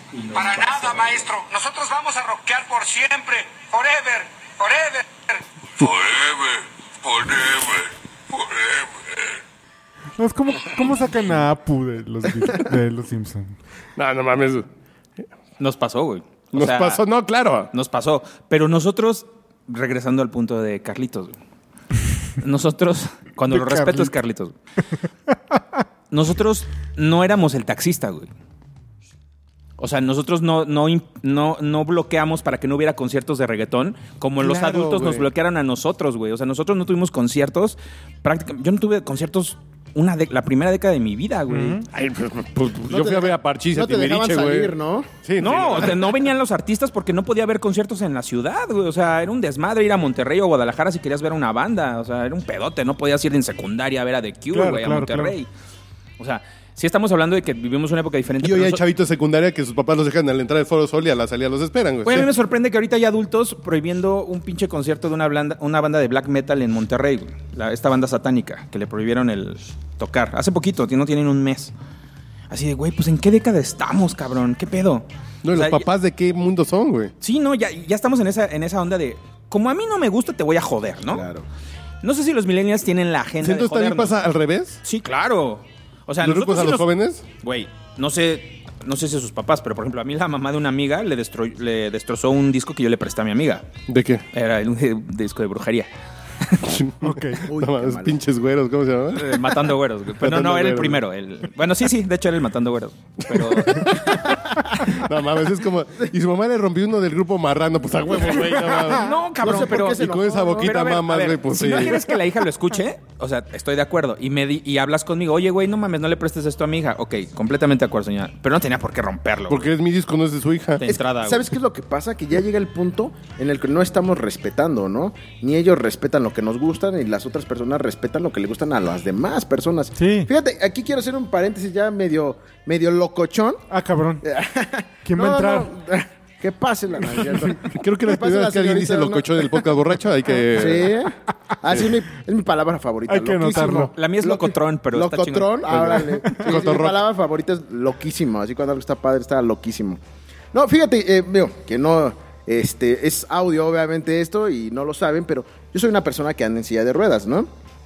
Para nada, maestro. Nosotros vamos a rockear por siempre. Forever, forever. Forever, forever, forever. No, es como, ¿Cómo sacan a Apu de los, de los Simpsons? No, no mames. Nos pasó, güey. O Nos sea, pasó, no, claro. Nos pasó. Pero nosotros, regresando al punto de Carlitos, güey. nosotros, cuando De lo respeto es Carlitos, güey. nosotros no éramos el taxista, güey. O sea, nosotros no, no, im- no, no bloqueamos para que no hubiera conciertos de reggaetón, como los Claro, adultos nos güey. bloquearon a nosotros, güey. O sea, nosotros no tuvimos conciertos. práctica- Yo no tuve conciertos una de- la primera década de mi vida, güey. Ay, pues, pues, pues, No te yo fui a ver deja- a Parchís y a No te dejaban Timbiriche, güey. salir, ¿no? Sí, No, sí, o sea, no venían los artistas porque no podía haber conciertos en la ciudad, güey. O sea, era un desmadre ir a Monterrey o Guadalajara si querías ver a una banda. O sea, era un pedote. No podías ir en secundaria a ver a The Cure, Claro, güey, a claro, Monterrey. O sea, sí estamos hablando de que vivimos una época diferente. Y hoy pero hay noso- chavitos de secundaria que sus papás los dejan a la entrada del Foro Sol y a la salida los esperan, güey. Güey, a mí me Sí. sorprende que ahorita hay adultos prohibiendo un pinche concierto de una, blanda- una banda de black metal en Monterrey, güey. La- esta banda satánica que le prohibieron el tocar. Hace poquito, no tienen un mes. Así de, güey, pues ¿en qué década estamos, cabrón? ¿Qué pedo? No, ¿y O los sea, papás de qué mundo son, güey. Sí, no, ya, ya estamos en esa, en esa onda de como a mí no me gusta, te voy a joder, ¿no? Claro. No sé si los millennials tienen la agenda. Entonces de también jodernos. pasa al revés. Sí, claro. O sea, los grupos nosotros a sí los nos- jóvenes. Güey, no sé, no sé si a sus papás, pero por ejemplo, a mí la mamá de una amiga le, destro- le destrozó un disco que yo le presté a mi amiga. ¿De qué? Era un di- disco de brujería. Ok. Uy, no qué mames, malo. pinches güeros, ¿cómo se llama? Eh, Matando güeros. güey. Pero no, Matando no, era el güeros. primero. el- Bueno, sí, sí, de hecho era el matando güeros. Pero No mames, es como. Y su mamá le rompió uno del grupo marrano, pues a huevo, güey. No, mames. No, cabrón, No sé por pero. qué se Y con esa boquita Pero a ver, mamas, a ver, güey, pues si sí. no quieres que la hija lo escuche, o sea, estoy de acuerdo. Y me di- y hablas conmigo, oye, güey, no mames, no le prestes esto a mi hija. Ok, completamente de acuerdo, señora. Pero no tenía por qué romperlo. Porque es mi disco, no es de su hija. de Es que, entrada, güey. ¿Sabes qué es lo que pasa? Que ya llega el punto en el que no estamos respetando, ¿no? Ni ellos respetan lo que nos gustan y las otras personas respetan lo que le gustan a las demás personas. Sí. Fíjate, aquí quiero hacer un paréntesis ya medio, medio locochón. Ah, cabrón. ¿Quién va a entrar? no. Que pase la Creo que la pasa primera la vez que alguien dice señorita, lo ¿no? cochó del podcast borracho, hay que. Sí. Así es mi, es mi palabra favorita. Hay que loquísimo. anotarlo. La mía es Loqui- locotrón, pero está Locotrón, chingón. ahora le- sí, sí, mi Cotorrock. palabra favorita es loquísimo. Así cuando algo está padre, está loquísimo. No, fíjate, eh, veo que no. Este, es audio, obviamente, esto, y no lo saben, pero yo soy una persona que anda en silla de ruedas, ¿no?